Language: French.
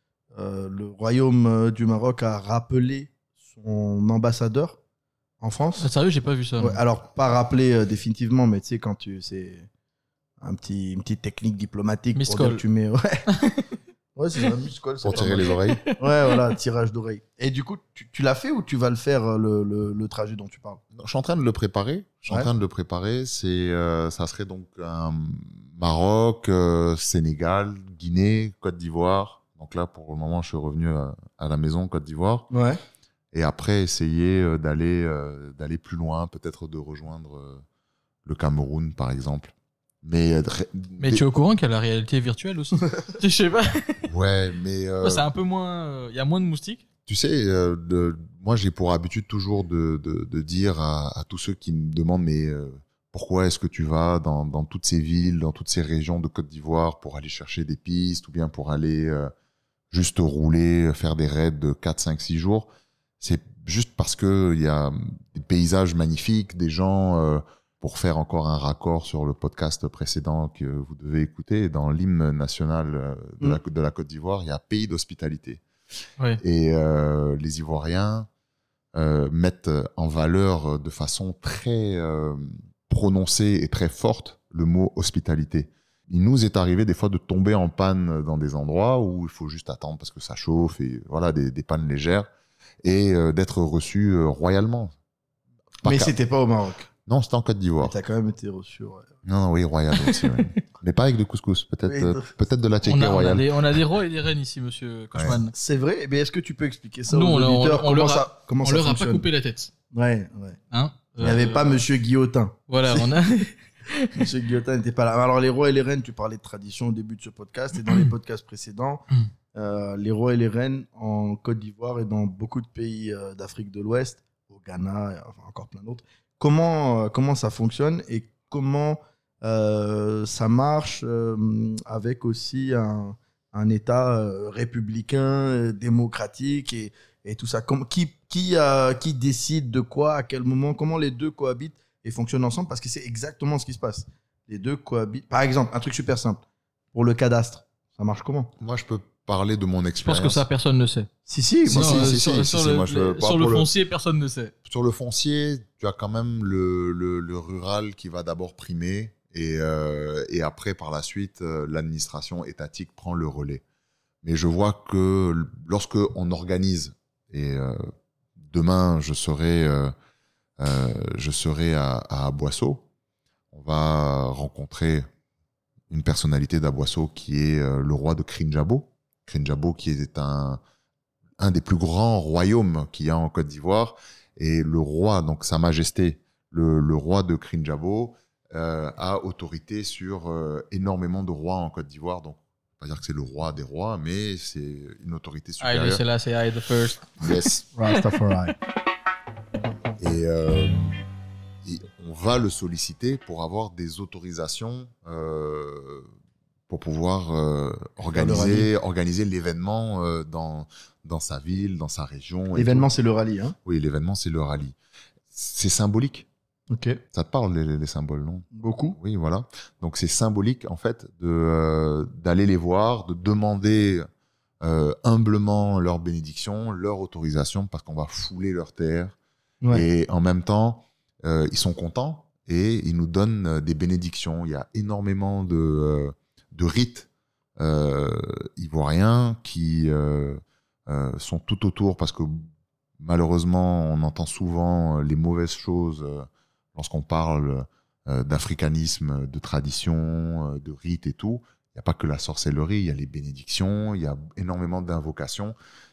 euh, le royaume euh, du Maroc a rappelé son ambassadeur en France. Ah, Sérieux, j'ai pas vu ça. Ouais, alors, pas rappeler euh, définitivement, mais tu sais, quand tu. C'est un petit, une petite technique diplomatique Miss pour dire call. que tu mets. Ouais. Ouais, c'est un musical. c'est pour pas tirer mal. les oreilles. Ouais, voilà, tirage d'oreille. Et du coup, tu, tu l'as fait ou tu vas le faire, euh, le, le- le trajet dont tu parles Non, je suis en train de le préparer. Je suis Ouais. en train de le préparer. C'est, euh, ça serait donc un Maroc, euh, Sénégal, Guinée, Côte d'Ivoire. Donc là, pour le moment, je suis revenu à, à la maison, Côte d'Ivoire. Ouais. Et après, essayer euh, d'aller, euh, d'aller plus loin, peut-être de rejoindre euh, le Cameroun, par exemple. Mais, euh, ré- Mais des- tu es au courant qu'il y a la réalité virtuelle aussi Je sais pas. Euh, ouais, mais euh, C'est un peu moins. Il y a moins de moustiques. Tu sais, euh, de- moi j'ai pour habitude toujours de, de- de dire à, à tous ceux qui me demandent mais euh, pourquoi est-ce que tu vas dans, dans toutes ces villes, dans toutes ces régions de Côte d'Ivoire pour aller chercher des pistes ou bien pour aller euh, juste rouler, euh, faire des raids de 4, 5, 6 jours. C'est juste parce que il y a des paysages magnifiques, des gens, euh, pour faire encore un raccord sur le podcast précédent que vous devez écouter, dans l'hymne national euh, de, la, de la Côte d'Ivoire, il y a pays d'hospitalité. Ouais. Et euh, les Ivoiriens euh, mettent en valeur euh, de façon très euh, prononcée et très forte le mot hospitalité. Il nous est arrivé des fois de tomber en panne dans des endroits où il faut juste attendre parce que ça chauffe et voilà des, des pannes légères et euh, d'être reçu euh, royalement. Pas Mais qu'à- c'était pas au Maroc. non, c'était en Côte Mais d'Ivoire. T'as quand même été reçu. ouais. Non, non, oui, royal aussi. ouais. Mais pas avec du couscous, peut-être Oui, euh, peut-être de la On Tchéquie a, on, a royale. des, on a des rois et des reines ici, monsieur Cauchemar. C'est vrai, mais est-ce que tu peux expliquer ça Nous, aux on- on- auditeurs on Comment leur a- ça, comment On ça leur a pas fonctionne coupé la tête. Ouais, ouais. Hein Il n'y avait Euh, pas Monsieur Guillotin. Voilà, on a. Monsieur Guillotin n'était pas là. Alors, les rois et les reines, tu parlais de tradition au début de ce podcast et dans les podcasts précédents. Mm. euh, les rois et les reines en Côte d'Ivoire et dans beaucoup de pays euh, d'Afrique de l'Ouest, au Ghana, et enfin, encore plein d'autres. Comment, euh, comment ça fonctionne et comment euh, ça marche euh, avec aussi un, un État euh, républicain, euh, démocratique et, et tout ça Comme, qui, qui, euh, qui décide de quoi, à quel moment Comment les deux cohabitent et fonctionnent ensemble Parce que c'est exactement ce qui se passe. Les deux cohabitent. Par exemple, un truc super simple. Pour le cadastre, ça marche comment Moi, je peux parler de mon Je pense expérience. que ça, personne ne sait. Si, si, Si, moi, si, euh, si, sur si, sur si, le, moi, je- le- par sur le pour le- foncier, personne ne sait. sur le foncier, tu as quand même le, le, le rural qui va d'abord primer et, euh, et après, par la suite, euh, l'administration étatique prend le relais. Mais je vois que l- lorsque on organise, et euh, demain je serai, euh, euh, je serai à, à Boisseau, on va rencontrer une personnalité d'Aboisseau qui est euh, le roi de Krinjabo. Krinjabo qui est un, un des plus grands royaumes qu'il y a en Côte d'Ivoire et le roi, donc Sa Majesté, le, le roi de Krinjabo, euh, a autorité sur euh, énormément de rois en Côte d'Ivoire. Donc, on va pas dire que c'est le roi des rois, mais c'est une autorité Ah, lui, supérieure. c'est là, c'est I the first. Yes. Rastafari. Et, euh, et on va le solliciter pour avoir des autorisations euh, pour pouvoir euh, organiser, organiser l'événement euh, dans, dans sa ville, dans sa région. et L'événement, c'est le rallye. Hein tout. Oui, l'événement, c'est le rallye. C'est symbolique. ok. Ça te parle, les- les symboles, non Beaucoup. Oui, voilà. Donc c'est symbolique en fait de euh, d'aller les voir, de demander euh, humblement leur bénédiction, leur autorisation, parce qu'on va fouler leur terre. Ouais. Et en même temps, euh, ils sont contents et ils nous donnent euh, des bénédictions. Il y a énormément de, euh, de rites euh, ivoiriens qui euh, euh, sont tout autour parce que malheureusement, on entend souvent euh, les mauvaises choses euh, lorsqu'on parle euh, d'africanisme, de tradition, euh, de rites et tout. Il n'y a pas que la sorcellerie, il y a les bénédictions, il y a énormément d'invocations.